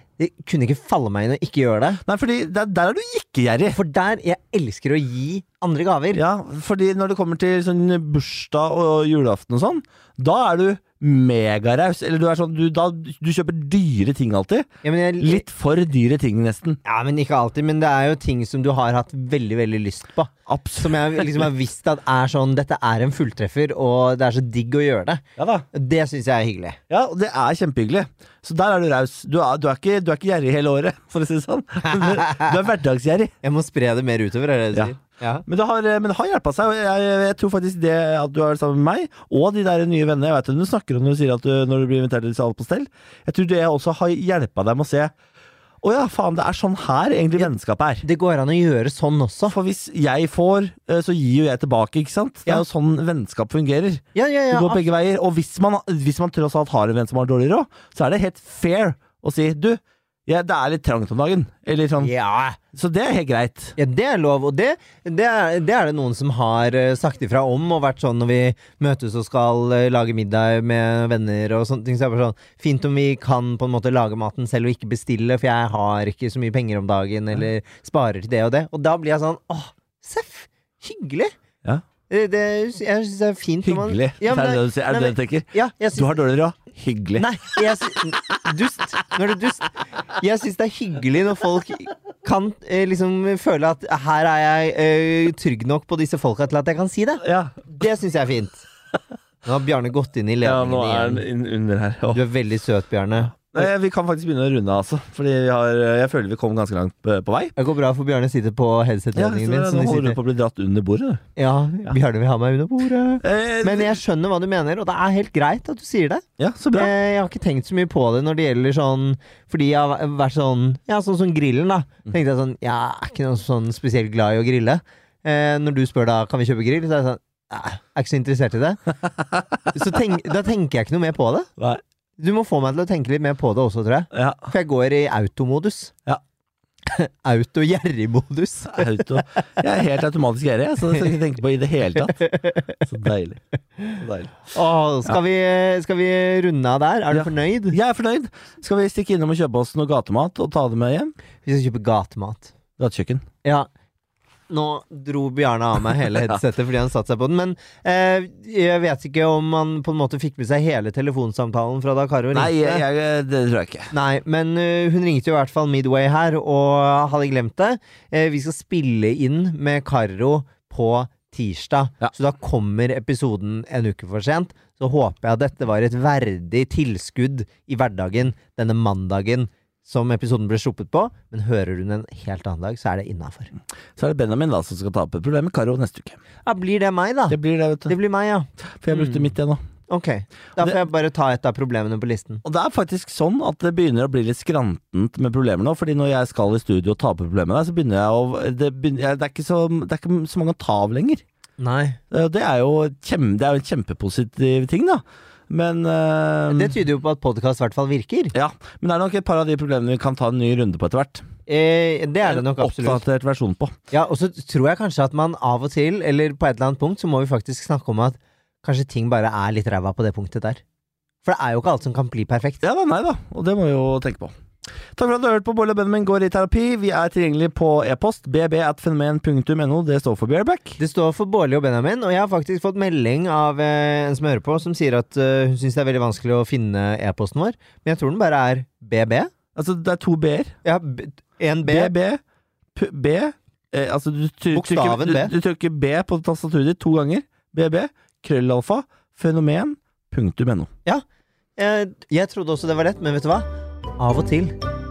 Det kunne ikke falle meg inn å ikke gjøre det Nei, fordi der, der er du ikke gjerrig. For der, jeg elsker å gi andre gaver Ja, fordi når det kommer til sånn bursdag og julaften og sånn, da er du megaraus. Eller du er sånn, du, da, du kjøper dyre ting alltid. Ja, men, jeg, Litt for dyre ting, nesten. ja, men ikke alltid Men det er jo ting som du har hatt veldig, veldig lyst på Absolutt. Som jeg liksom har visst at er sånn Dette er en fulltreffer Og det er så digg å gjøre det Ja da. Det synes jeg er hyggelig Ja, og det er kjempehyggelig. Så der er du raus. Du er, du er, ikke, du er ikke gjerrig hele året, for å si det sånn. Du du er hverdagsgjerrig. Jeg må spre det mer utover er det det du Ja. sier? Ja. Men det har, eh, men det har hjulpet seg, og jeg, jeg tror faktisk det at du er sammen med meg, og de der nye vennene jeg vet hvem du snakker om når du sier at du, når du blir invitert til alt på stell, jeg tror det også har hjulpet deg med å se Å ja, faen, det er sånn her egentlig vennskapet er. Det går an å gjøre sånn også For hvis jeg får, eh, så gir jo jeg tilbake, ikke sant? Det er Ja. jo sånn vennskap fungerer. Ja, ja, Det ja går begge veier. Og hvis man, hvis man tross alt har en venn som har dårlig råd, så er det helt fair å si du, ja, det er litt trangt om dagen. Eller sånn. Ja, Så det er helt greit. Ja, det er lov, og det, det, er, det er det noen som har eh, sagt ifra om, og vært sånn når vi møtes og skal eh, lage middag med venner og sånne ting, så er det bare sånn fint om vi kan på en måte lage maten selv og ikke bestille, for jeg har ikke så mye penger om dagen, eller sparer til det og det. Og da blir jeg sånn åh, seff, hyggelig. Ja. Det, det, jeg syns det er fint når man Hyggelig. Ja, er men, det det du sier? Er nei, det det men- du tenker? ja, jeg Du syns har dårlig råd. Hyggelig. Nei, jeg sy- dust. Nå er du dust. Jeg syns det er hyggelig når folk kan eh, liksom føle at her er jeg eh, trygg nok på disse folka til at jeg kan si det. Ja, Det syns jeg er fint. Nå har Bjarne gått inn i nå ledningen er igjen. den inn- under her. Åh. Du er veldig søt, Bjarne. Nei, vi kan faktisk begynne å runde, altså. Fordi vi har, eh, jeg føler vi kom ganske langt på, på vei. Det går bra, for Bjarne sitter på Ja, så headset-ledningen min. nå Som de holder du sitter. på å bli dratt under bordet. du. Ja, Bjarne vil ha meg under bordet. Eh, Men jeg skjønner hva du mener, og det er helt greit at du sier det. ja, så bra. Eh, Jeg har ikke tenkt så mye på det når det gjelder sånn Fordi jeg har vært sånn Ja, sånn som grillen, da. Mm. Tenkte jeg sånn Jeg er ikke noe sånn spesielt glad i å grille. Eh, når du spør da kan vi kjøpe grill, så er jeg sånn «Nei, Jeg er ikke så interessert i det. Så tenk, da tenker jeg ikke noe mer på det. Nei, Du må få meg til å tenke litt mer på det også, tror jeg. Ja, For jeg går i automodus. Ja. Auto-gjerrig-modus. auto. Jeg er helt automatisk gjerrig, jeg, så det skal jeg ikke tenke på i det hele tatt. Så deilig. Så deilig. Åh, Skal, vi- skal vi runde av der? Er du Ja. fornøyd? Jeg er fornøyd. Skal vi stikke innom og kjøpe oss noe gatemat og ta det med hjem? Vi skal kjøpe gatemat. Gatekjøkken. Ja nå dro Bjarne av meg hele headsetet fordi han satte seg på den, men eh, jeg vet ikke om han på en måte fikk med seg hele telefonsamtalen fra da Karo ringte. Nei, jeg, jeg, det tror jeg ikke. Nei, men eh, hun ringte jo i hvert fall Midway her, og hadde glemt det. Eh, vi skal spille inn med Karo på tirsdag, Ja. så da kommer episoden en uke for sent. Så håper jeg at dette var et verdig tilskudd i hverdagen denne mandagen som episoden ble sluppet på, men hører du den en helt annen dag, så er det innafor. Så er det Benjamin da som skal ta opp et problem med Karo neste uke. Ja, Ah, blir det meg, da? Det blir Ah. det, Mm. vet Det du. blir meg, ja. For jeg brukte mitt igjen nå. Ok. Da Det- får jeg bare ta et av problemene på listen. Og det er faktisk sånn at det begynner å bli litt skrantent med problemer nå, fordi når jeg skal i studio og ta opp problemet der, så begynner jeg å Det, begynner, jeg- det, er, ikke så, det er ikke så mange å ta av lenger. Nei. Eh, og Det er jo, kjem, det er jo en kjempepositiv ting, da. Men eh, Det tyder jo på at podkast i hvert fall virker. ja, men det er nok et par av de problemene vi kan ta en ny runde på etter hvert. Eh, det er det nok absolutt. Oppdatert versjon på. Ja, Og så tror jeg kanskje at man av og til, eller på et eller annet punkt, så må vi faktisk snakke om at kanskje ting bare er litt ræva på det punktet der. For det er jo ikke alt som kan bli perfekt. Ja da, nei da, og det må vi jo tenke på. Takk for at du har hørt på Bolle og Benjamin går i terapi. Vi er tilgjengelig på e-post bb.fenomen.no. Det står for Bareback. Det står for Bårli og Benjamin, og jeg har faktisk fått melding av eh, en som hører på, som sier at eh, hun syns det er veldig vanskelig å finne e-posten vår, men jeg tror den bare er BB. Altså, det er to b-er. Ja, b- en B. BB. P- B. Eh, altså, du try- trykker, Bokstaven du, B. du trykker B på tastaturet ditt to ganger. BB. Krøllalfa. Fenomen. Punktum no. Jeg, Eh, jeg trodde også det var lett, men vet du hva? Av og til